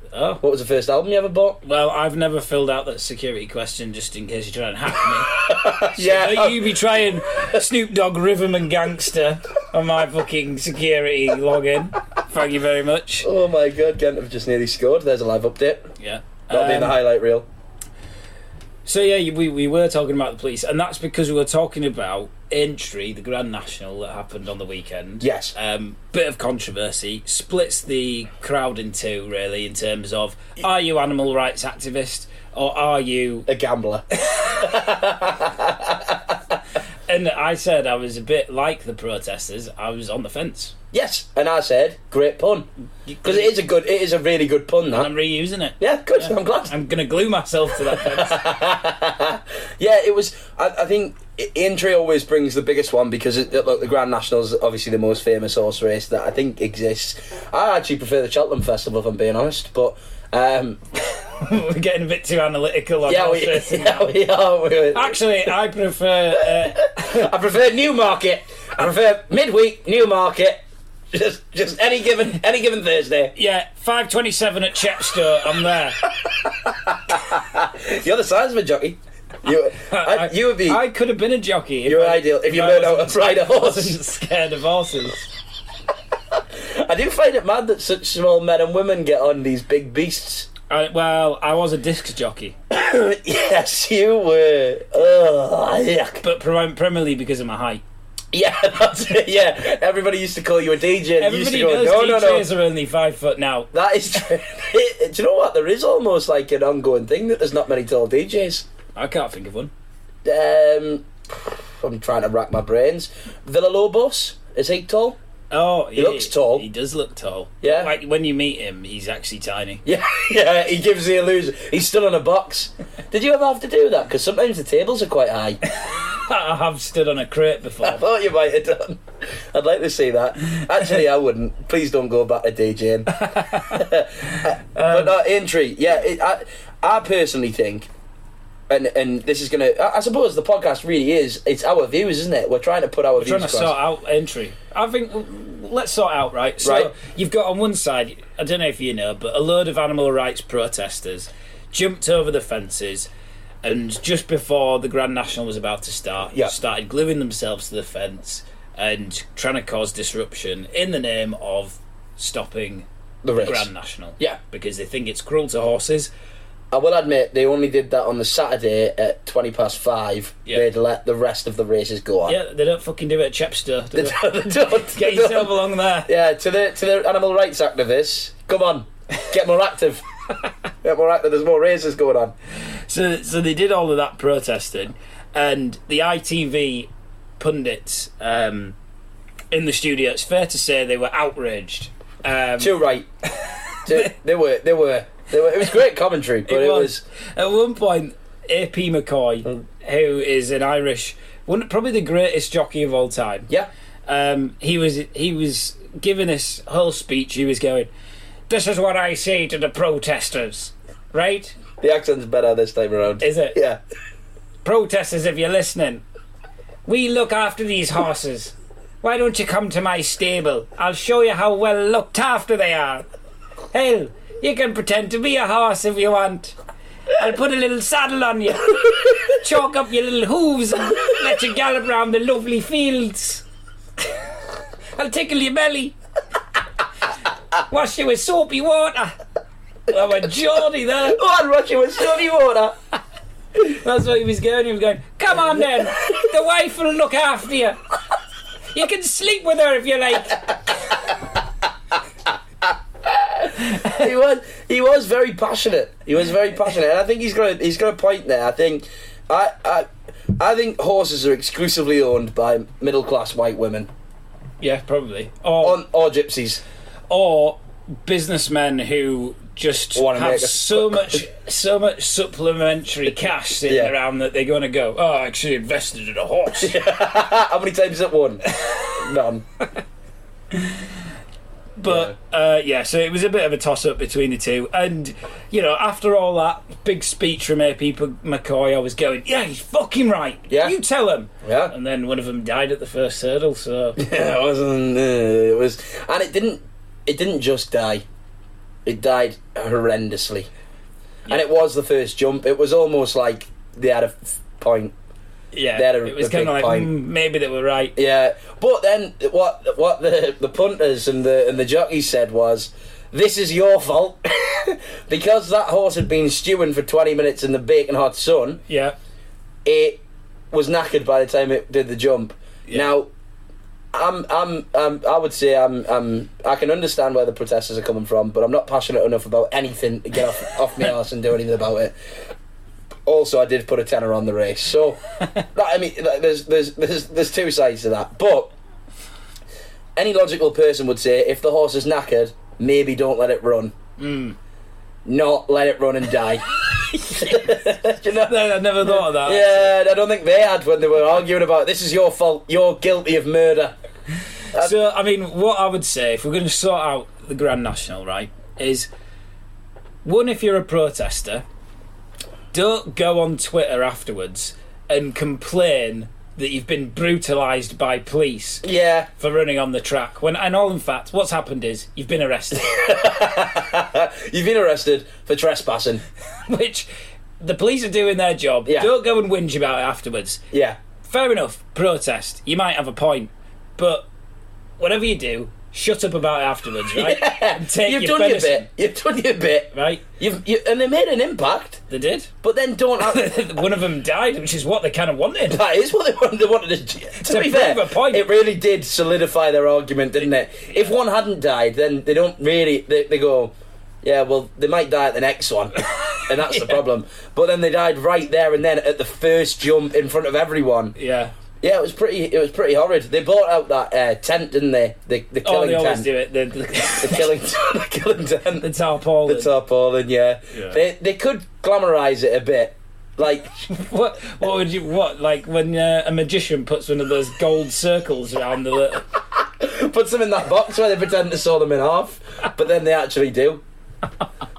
Oh. What was the first album you ever bought? Well, I've never filled out that security question just in case you try and hack me. Yeah, Don't you be trying Snoop Dogg Rhythm and Gangster on my fucking security login. Thank you very much. Oh my god, Ghent have just nearly scored. There's a live update. Yeah. That'll be in the Um, highlight reel. So yeah, you- we we were talking about the police, and that's because we were talking about Aintree, the Grand National that happened on the weekend. Yes. Um, bit of controversy splits the crowd in two, really, in terms of are you animal rights activist or are you? A gambler. And I said I was a bit like the protesters. I was on the fence. yes, and I said, great pun. Because it is a good, it is a really good pun, that. I'm reusing it. Yeah, good, I'm glad. I'm gonna glue myself to that fence. Yeah, it was. I, I think I- Aintree always brings the biggest one because it, look, the Grand National's obviously the most famous horse race that I think exists. I actually prefer the Cheltenham Festival, if I'm being honest, but. Um, We're getting a bit too analytical on yeah, our we, system yeah, now. we are. we- Actually, I prefer. Uh, I prefer Newmarket. I prefer midweek Newmarket. Just, just any given, any given Thursday. yeah, five twenty-seven at Chepstow. I'm there. You're the size of a jockey. You, I, I- you would be I could have been a jockey. If your I, ideal if you I learned how wasn't to ride a horse. scared of horses. I do find it mad that such small men and women get on these big beasts. I, well, I was a disc jockey, yes, you were. Oh, yuck. but prim- primarily because of my height. Yeah, that's it. Yeah, everybody used to call you a DJ. and you used to Everybody go, knows no, no, no. DJs are only five foot now. That is true. do you know what? There is almost like an ongoing thing that there's not many tall DJs. I can't think of one. Um, I'm trying to rack my brains. Villalobos, is he tall? Oh, he, looks tall. He does look tall. Yeah. like when you meet him, he's actually tiny. Yeah, yeah, he gives the illusion. He's still on a box. Did you ever have to do that? Because sometimes the tables are quite high. I have stood on a crate I before. thought you might have done. I'd like to see that. Actually, I wouldn't. Please don't go back to DJing. Uh, but no, entry. Yeah, it, I, I personally think, and and this is gonna. I, I suppose the podcast really is. It's our views, isn't it? We're trying to put our views. Trying to across. sort out entry. I think let's sort out right. So Right. you've got on one side, I don't know if you know, but a load of animal rights protesters jumped over the fences and just before the Grand National was about to start, Yeah. started gluing themselves to the fence and trying to cause disruption in the name of stopping the race. Grand National. Yeah. Because they think it's cruel to horses. I will admit they only did that on the Saturday at twenty past five. Yeah. They'd let the rest of the races go on. Yeah, they don't fucking do it at Chepstow. do they? They don't- they don't. Get yourself along there. Yeah, to the to the animal rights activists, come on, get more active. get more active. There's more races going on. So, so they did all of that protesting, and the ITV pundits um, in the studio. It's fair to say they were outraged. Um, Too right. Too- they were. They were. They were. It was great commentary, but it, was. at one point AP McCoy, who is an Irish, one probably the greatest jockey of all time. Yeah. um, he was he was giving this whole speech. He was going, "This is what I say to the protesters." Right? The accent's better this time around. Is it? Yeah. protesters, if you're listening, we look after these horses. Why don't you come to my stable? I'll show you how well looked after they are. Hell, you can pretend to be a horse if you want. I'll put a little saddle on you, chalk up your little hooves, and let you gallop round the lovely fields. I'll tickle your belly, wash you with soapy water. I'm a Geordie there. Oh, and Roger with sunny water. That's what he was going. He was going, come on then, the wife will look after you. You can sleep with her if you like. he was he was very passionate. He was very passionate, and I think he's got a, he's got a point there. I think I I I think horses are exclusively owned by middle class white women Yeah, probably. Or or, or gypsies. or businessmen who just Wanna have make a- so much so much supplementary cash sitting Yeah. around that they're going to go. Oh, I actually invested in a horse. How many times has it won? None. But uh, yeah, so it was a bit of a toss up between the two, and you know, after all that big speech from AP McCoy, I was going, "Yeah, he's fucking right. Yeah. you tell him." Yeah. And then one of them died at the first hurdle, so Yeah, it wasn't. Uh, it was, and it didn't. It didn't just die. It died horrendously, and it was the first jump. It was almost like they had a f- point. yeah, They're a- it was a kind of big like point. mm, maybe they were right. Yeah, but then what? What the the punters and the and the jockeys said was, "This is your fault." Because that horse had been stewing for 20 minutes in the baking hot sun, Yeah, it was knackered by the time it did the jump. Yeah. Now, I'm, I'm, I'm, I would say I'm, I'm, I can understand where the protesters are coming from, but I'm not passionate enough about anything to get off, off my arse and do anything about it. Also, I did put a tenner on the race, so that, I mean, like, there's, there's, there's, there's two sides to that. But any logical person would say, if the horse is knackered, maybe don't let it run. mm. Not let it run and die. you know? I, I never thought of that. Yeah, I don't think they had when they were arguing about this is your fault, you're guilty of murder. So, I mean, what I would say, if we're going to sort out the Grand National, right, is one, if you're a protester, don't go on Twitter afterwards and complain that you've been brutalised by police Yeah, for running on the track. When, and all in fact, what's happened is you've been arrested, you've been arrested for trespassing. which the police are doing their job. Yeah. Don't go and whinge about it afterwards. Yeah, Fair enough, protest. You might have a point, but whatever you do, shut up about it afterwards, right? And take you've your done your medicine, bit. You've done your bit. right? You've you, and they made an impact, They did. but then don't. Have, One of them died, which is what they kind of wanted. that is what they wanted. They wanted to, to, To be prove fair. a point. It really did solidify their argument, didn't it? If one hadn't died, then they don't really. They, they go, yeah, well, they might die at the next one. And that's the problem. But then they died right there and then at the first jump in front of everyone. Yeah. Yeah, it was pretty. It was pretty horrid. They bought out that uh, tent, didn't they? The, the Oh, killing they tent. always do it. The, the, The killing, the killing tent. the The, tarpaulin. tarpaulin. Yeah. Yeah. They they could glamorize it a bit, like what? What would you? What? Like when uh, a magician puts one of those gold circles around the. put them in that box where they pretend to saw them in half, but then they actually do. Do